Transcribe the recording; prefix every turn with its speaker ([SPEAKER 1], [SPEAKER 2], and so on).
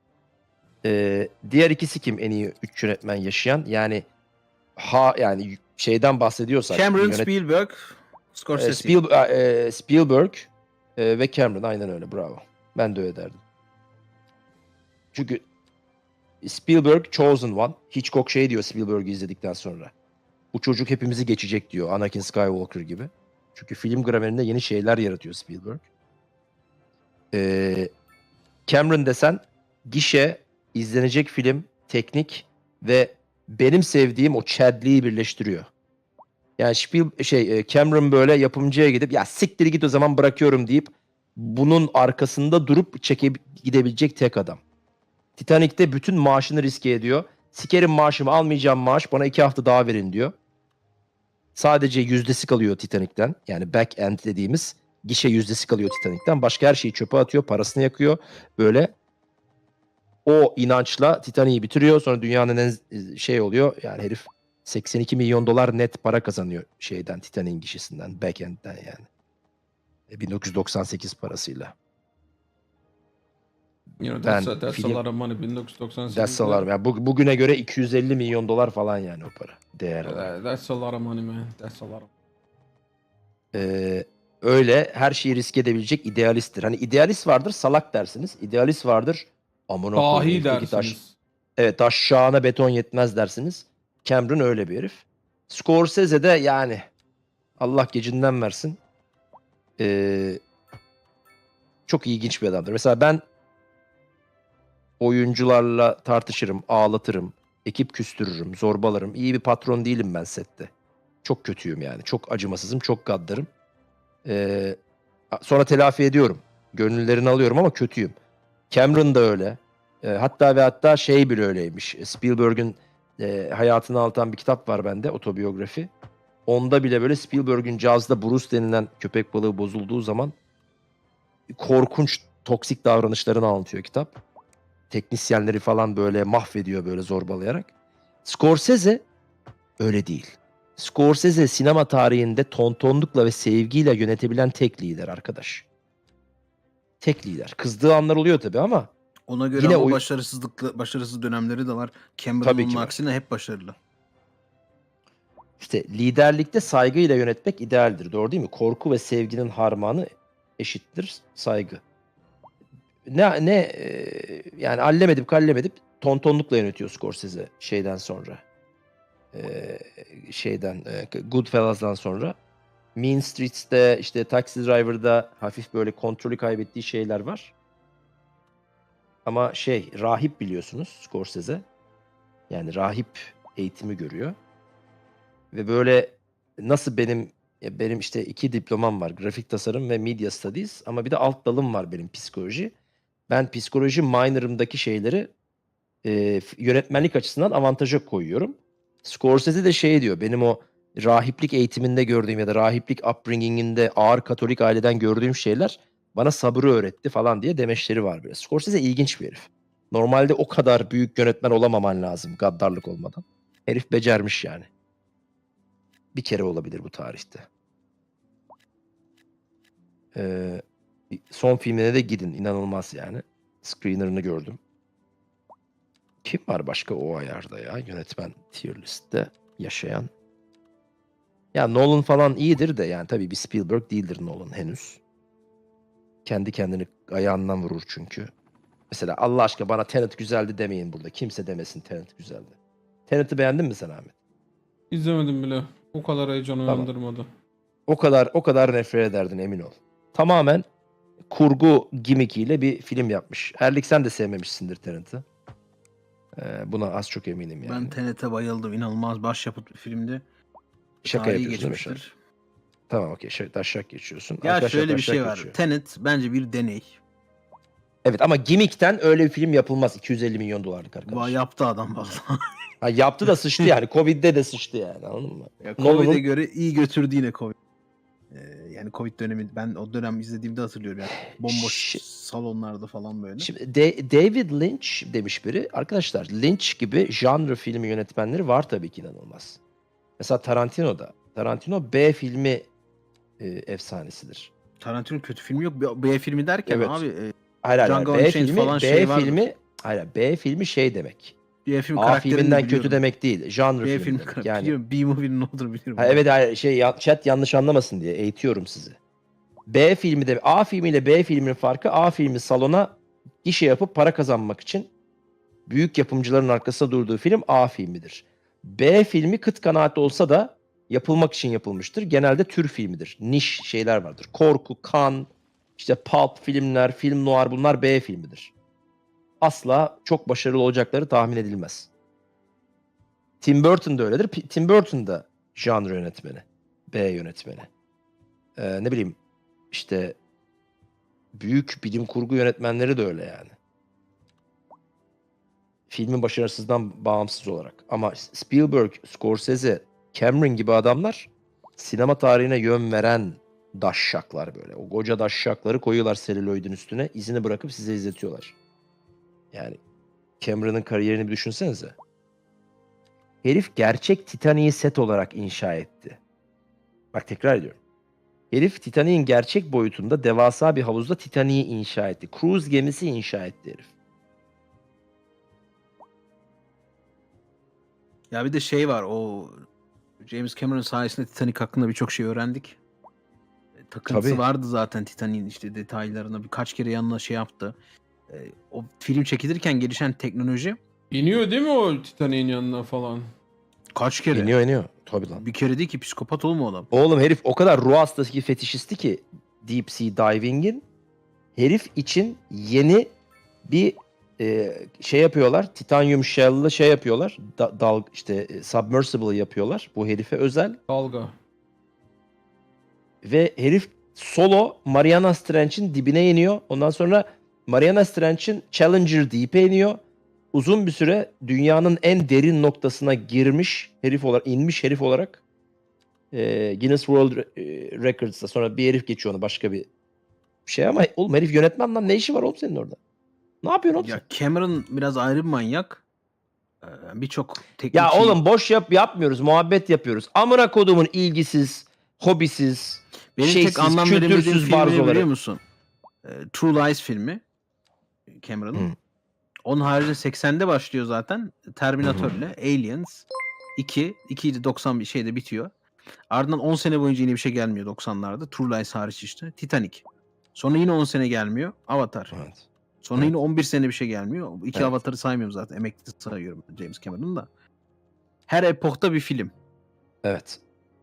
[SPEAKER 1] Ee, diğer ikisi kim en iyi üç yönetmen yaşayan? Yani ha yani şeyden bahsediyorsak
[SPEAKER 2] Cameron,
[SPEAKER 1] yönet-
[SPEAKER 2] Spielberg,
[SPEAKER 1] e,
[SPEAKER 2] Scorsese.
[SPEAKER 1] Spielberg, e, Spielberg e, ve Cameron aynen öyle bravo. Ben de öyle derdim. Çünkü Spielberg chosen one. Hitchcock şey diyor Spielberg'ü izledikten sonra. Bu çocuk hepimizi geçecek diyor Anakin Skywalker gibi. Çünkü film gramerinde yeni şeyler yaratıyor Spielberg. Ee, Cameron desen gişe, izlenecek film, teknik ve benim sevdiğim o Chadley'i birleştiriyor. Yani Spiel, şey e, Cameron böyle yapımcıya gidip ya siktir git o zaman bırakıyorum deyip bunun arkasında durup çeke gidebilecek tek adam. Titanic'te bütün maaşını riske ediyor. Sikerim maaşımı almayacağım maaş bana iki hafta daha verin diyor. Sadece yüzdesi kalıyor Titanic'ten. Yani back end dediğimiz gişe yüzdesi kalıyor Titanic'ten. Başka her şeyi çöpe atıyor. Parasını yakıyor. Böyle o inançla Titanic'i bitiriyor. Sonra dünyanın en şey oluyor. Yani herif 82 milyon dolar net para kazanıyor şeyden Titanic'in gişesinden. Back end'den yani. E, 1998 parasıyla.
[SPEAKER 3] You know, that's,
[SPEAKER 1] Ben
[SPEAKER 3] a, that's
[SPEAKER 1] film-
[SPEAKER 3] a lot of money. 1998.
[SPEAKER 1] That's a lot. Yani bu, bugüne göre 250 milyon dolar falan yani o para. Değer olarak.
[SPEAKER 3] That's a lot of money, man. That's a lot of
[SPEAKER 1] Ee, öyle her şeyi riske edebilecek idealisttir. Hani idealist vardır salak dersiniz. İdealist vardır amına koyayım,
[SPEAKER 3] Dahi
[SPEAKER 1] herifteki taş-
[SPEAKER 3] dersiniz.
[SPEAKER 1] Evet aşağına beton yetmez dersiniz. Cameron öyle bir herif. Scorsese de yani Allah gecinden versin. Ee, çok ilginç bir adamdır. Mesela ben oyuncularla tartışırım, ağlatırım, ekip küstürürüm, zorbalarım. İyi bir patron değilim ben sette. Çok kötüyüm yani. Çok acımasızım, çok gaddarım. Ee, sonra telafi ediyorum. Gönüllerini alıyorum ama kötüyüm. Cameron da öyle. E, hatta ve hatta şey bile öyleymiş. Spielberg'ün e, hayatını anlatan bir kitap var bende, otobiyografi. Onda bile böyle Spielberg'ün Jazz'da Bruce denilen köpek balığı bozulduğu zaman korkunç toksik davranışlarını anlatıyor kitap. Teknisyenleri falan böyle mahvediyor böyle zorbalayarak. Scorsese öyle değil. Scorsese sinema tarihinde tontonlukla ve sevgiyle yönetebilen tek lider arkadaş. Tek lider. Kızdığı anlar oluyor tabii ama
[SPEAKER 2] Ona göre
[SPEAKER 1] Yine
[SPEAKER 2] ama
[SPEAKER 1] oy-
[SPEAKER 2] başarısızlıklı başarısız dönemleri de var. Cameron'un
[SPEAKER 1] ki var.
[SPEAKER 2] aksine hep başarılı.
[SPEAKER 1] İşte liderlikte saygıyla yönetmek idealdir. Doğru değil mi? Korku ve sevginin harmanı eşittir saygı. Ne ne e, yani allemedip kallemedip tontonlukla yönetiyor Scorsese şeyden sonra. Şeyden e, Goodfellas'dan sonra. Mean Streets'te işte Taxi Driver'da hafif böyle kontrolü kaybettiği şeyler var. Ama şey rahip biliyorsunuz Scorsese. Yani rahip eğitimi görüyor. Ve böyle nasıl benim benim işte iki diplomam var. Grafik tasarım ve media studies ama bir de alt dalım var benim psikoloji. Ben psikoloji minor'ımdaki şeyleri e, yönetmenlik açısından avantaja koyuyorum. Scorsese de şey diyor. Benim o rahiplik eğitiminde gördüğüm ya da rahiplik upbringing'inde ağır katolik aileden gördüğüm şeyler bana sabrı öğretti falan diye demeçleri var böyle. Scorsese ilginç bir herif. Normalde o kadar büyük yönetmen olamaman lazım gaddarlık olmadan. Herif becermiş yani. Bir kere olabilir bu tarihte. Ee, son filmine de gidin. inanılmaz yani. Screener'ını gördüm. Kim var başka o ayarda ya yönetmen tier list'te yaşayan? Ya Nolan falan iyidir de yani tabii bir Spielberg değildir Nolan henüz. Kendi kendini ayağından vurur çünkü. Mesela Allah aşkına bana Tenet güzeldi demeyin burada. Kimse demesin Tenet güzeldi. Tenet'i beğendin mi sen Ahmet?
[SPEAKER 3] İzlemedim bile. O kadar heyecan
[SPEAKER 1] Tamam.
[SPEAKER 3] uyandırmadı.
[SPEAKER 1] O kadar o kadar nefret ederdin emin ol. Tamamen kurgu gimmickiyle bir film yapmış. Erlik sen de sevmemişsindir Tenet'i. Ee, buna az çok eminim yani.
[SPEAKER 2] Ben Tenet'e bayıldım. İnanılmaz başyapıt bir filmdi.
[SPEAKER 1] Şaka
[SPEAKER 2] Tarihi
[SPEAKER 1] yapıyorsun değil mi an?
[SPEAKER 2] geçmiştir.
[SPEAKER 1] Tamam okey. Ş- taşak geçiyorsun.
[SPEAKER 2] Ya
[SPEAKER 1] Arkadaşlar
[SPEAKER 2] şöyle bir
[SPEAKER 1] taşak
[SPEAKER 2] şey var.
[SPEAKER 1] geçiyor.
[SPEAKER 2] Tenet bence bir deney.
[SPEAKER 1] Evet ama gimmickten öyle bir film yapılmaz. 250 milyon dolarlık
[SPEAKER 2] Vay
[SPEAKER 1] arkadaş.
[SPEAKER 2] yaptı adam vallahi.
[SPEAKER 1] Ha, yaptı da sıçtı yani. Covid'de de sıçtı yani anladın mı?
[SPEAKER 2] Ya
[SPEAKER 1] Nolan'ın-
[SPEAKER 2] Covid'e göre iyi götürdü yine Covid. Yani Covid dönemi ben o dönem izlediğimde hatırlıyorum yani bomboş
[SPEAKER 1] Şi-
[SPEAKER 2] salonlarda falan böyle.
[SPEAKER 1] Şimdi De- David Lynch demiş biri. Arkadaşlar Lynch gibi genre filmi yönetmenleri var tabii ki inanılmaz. Mesela Tarantino'da. Tarantino B filmi e, efsanesidir.
[SPEAKER 2] Tarantino kötü filmi yok. B B filmi derken
[SPEAKER 1] Evet.
[SPEAKER 2] abi e,
[SPEAKER 1] hayır hayır,
[SPEAKER 2] Django
[SPEAKER 1] B
[SPEAKER 2] Unchained
[SPEAKER 1] filmi
[SPEAKER 2] falan
[SPEAKER 1] B
[SPEAKER 2] şey vardır.
[SPEAKER 1] filmi hayır B filmi şey demek.
[SPEAKER 2] B film
[SPEAKER 1] A filminden kötü demek değil. Janr
[SPEAKER 2] B
[SPEAKER 1] film demek. Yani
[SPEAKER 2] biliyorum. B movie'nin ne olduğunu biliyorum.
[SPEAKER 1] Ha, evet hayır, şey ya- chat yanlış anlamasın diye eğitiyorum sizi. B filmi de A filmiyle B filminin farkı A filmi salona gişe yapıp para kazanmak için büyük yapımcıların arkasında durduğu film A filmidir. B filmi kıt kanaat olsa da yapılmak için yapılmıştır. Genelde tür filmidir. Niş şeyler vardır. Korku, kan, işte pulp filmler, film noir bunlar B filmidir. Asla çok başarılı olacakları tahmin edilmez. Tim Burton da öyledir. Tim Burton da janr yönetmeni. B yönetmeni. Ee, ne bileyim işte büyük bilim kurgu yönetmenleri de öyle yani. Filmin başarısızdan bağımsız olarak. Ama Spielberg, Scorsese, Cameron gibi adamlar sinema tarihine yön veren daşşaklar böyle. O koca daşşakları koyuyorlar selüloidin üstüne. izini bırakıp size izletiyorlar. Yani Cameron'ın kariyerini bir düşünsenize. Herif gerçek Titanic'i set olarak inşa etti. Bak tekrar ediyorum. Herif Titanic'in gerçek boyutunda devasa bir havuzda Titanic'i inşa etti. Cruise gemisi inşa etti herif.
[SPEAKER 2] Ya bir de şey var o James Cameron sayesinde Titanic hakkında birçok şey öğrendik. E, Takıntısı
[SPEAKER 1] Tabii.
[SPEAKER 2] vardı zaten Titanic'in işte detaylarına birkaç kere yanına şey yaptı. E, O film çekilirken gelişen teknoloji
[SPEAKER 3] İniyor değil mi o Titanic'in yanına falan?
[SPEAKER 2] kaç kere?
[SPEAKER 1] İniyor iniyor. Tabii lan.
[SPEAKER 2] Bir kere değil ki psikopat olma adam.
[SPEAKER 1] Oğlum herif o kadar ruh hastası ki fetişisti ki Deep Sea Diving'in herif için yeni bir e, şey yapıyorlar. Titanium shell'lı şey yapıyorlar. Da, dal işte e, submersible yapıyorlar. Bu herife özel
[SPEAKER 3] Dalga.
[SPEAKER 1] ve herif solo Mariana Trench'in dibine iniyor. Ondan sonra Mariana Trench'in Challenger Deep'e iniyor. Uzun bir süre dünyanın en derin noktasına girmiş herif olarak inmiş herif olarak e, Guinness World e, Records'ta sonra bir herif geçiyor onu başka bir şey ama oğlum herif yönetmen lan ne işi var oğlum senin orada? Ne yapıyorsun oğlum?
[SPEAKER 2] Ya Cameron biraz ayrı bir manyak. E, Birçok teknik
[SPEAKER 1] Ya oğlum boş yap yapmıyoruz. Muhabbet yapıyoruz. Amına kodumun ilgisiz, hobisiz,
[SPEAKER 2] benim
[SPEAKER 1] şeysiz,
[SPEAKER 2] tek anlam veremediğim
[SPEAKER 1] kültürsüz
[SPEAKER 2] filmi ne
[SPEAKER 1] barzoları.
[SPEAKER 2] biliyor musun? E, True Lies filmi. Cameron'ın.
[SPEAKER 1] Hı.
[SPEAKER 2] Onun haricinde 80'de başlıyor zaten. Terminator'le Aliens 2, 2 de 90 bir şeyde bitiyor. Ardından 10 sene boyunca yine bir şey gelmiyor 90'larda. True Lies hariç işte. Titanic. Sonra yine 10 sene gelmiyor. Avatar.
[SPEAKER 1] Evet.
[SPEAKER 2] Sonra
[SPEAKER 1] Evet.
[SPEAKER 2] yine 11 sene bir şey gelmiyor. İki
[SPEAKER 1] Evet.
[SPEAKER 2] Avatar'ı saymıyorum zaten. Emekli sayıyorum James Cameron'ın da. Her epokta bir film.
[SPEAKER 1] Evet.